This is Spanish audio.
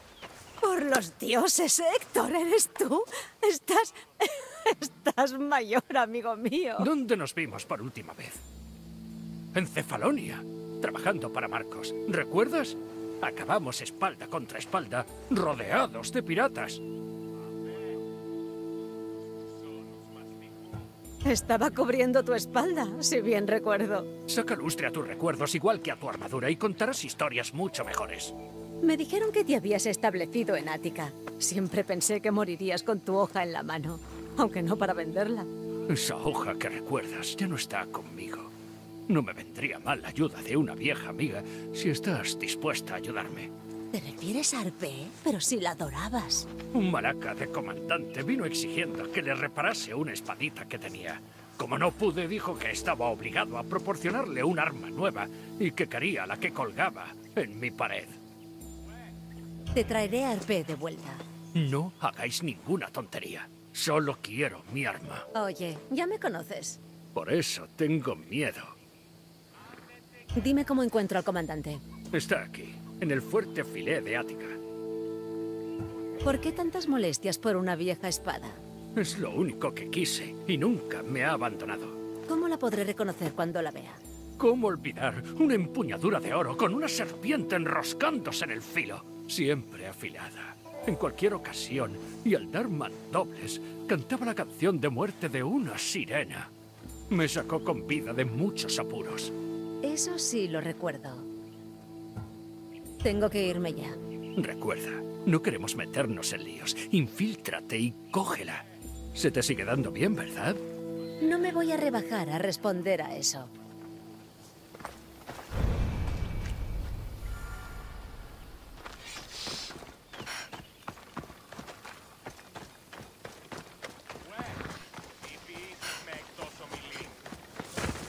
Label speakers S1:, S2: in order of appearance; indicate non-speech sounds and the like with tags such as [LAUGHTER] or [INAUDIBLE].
S1: Por los dioses, Héctor, ¿eres tú? Estás... [LAUGHS] Estás mayor, amigo mío.
S2: ¿Dónde nos vimos por última vez? En Cefalonia, trabajando para Marcos. ¿Recuerdas? Acabamos espalda contra espalda, rodeados de piratas.
S1: Estaba cubriendo tu espalda, si bien recuerdo.
S2: Saca lustre a tus recuerdos igual que a tu armadura y contarás historias mucho mejores.
S1: Me dijeron que te habías establecido en Ática. Siempre pensé que morirías con tu hoja en la mano, aunque no para venderla.
S2: Esa hoja que recuerdas ya no está conmigo. No me vendría mal la ayuda de una vieja amiga si estás dispuesta a ayudarme.
S1: ¿Te refieres a Arpe? Pero si la adorabas.
S2: Un maraca de comandante vino exigiendo que le reparase una espadita que tenía. Como no pude, dijo que estaba obligado a proporcionarle un arma nueva y que quería la que colgaba en mi pared.
S1: Te traeré a Arpe de vuelta.
S2: No hagáis ninguna tontería. Solo quiero mi arma.
S1: Oye, ya me conoces.
S2: Por eso tengo miedo.
S1: Dime cómo encuentro al comandante.
S2: Está aquí en el fuerte filé de Ática.
S1: ¿Por qué tantas molestias por una vieja espada?
S2: Es lo único que quise y nunca me ha abandonado.
S1: ¿Cómo la podré reconocer cuando la vea?
S2: ¿Cómo olvidar una empuñadura de oro con una serpiente enroscándose en el filo? Siempre afilada. En cualquier ocasión, y al dar mandobles, cantaba la canción de muerte de una sirena. Me sacó con vida de muchos apuros.
S1: Eso sí lo recuerdo. Tengo que irme ya.
S2: Recuerda, no queremos meternos en líos. Infíltrate y cógela. Se te sigue dando bien, ¿verdad?
S1: No me voy a rebajar a responder a eso.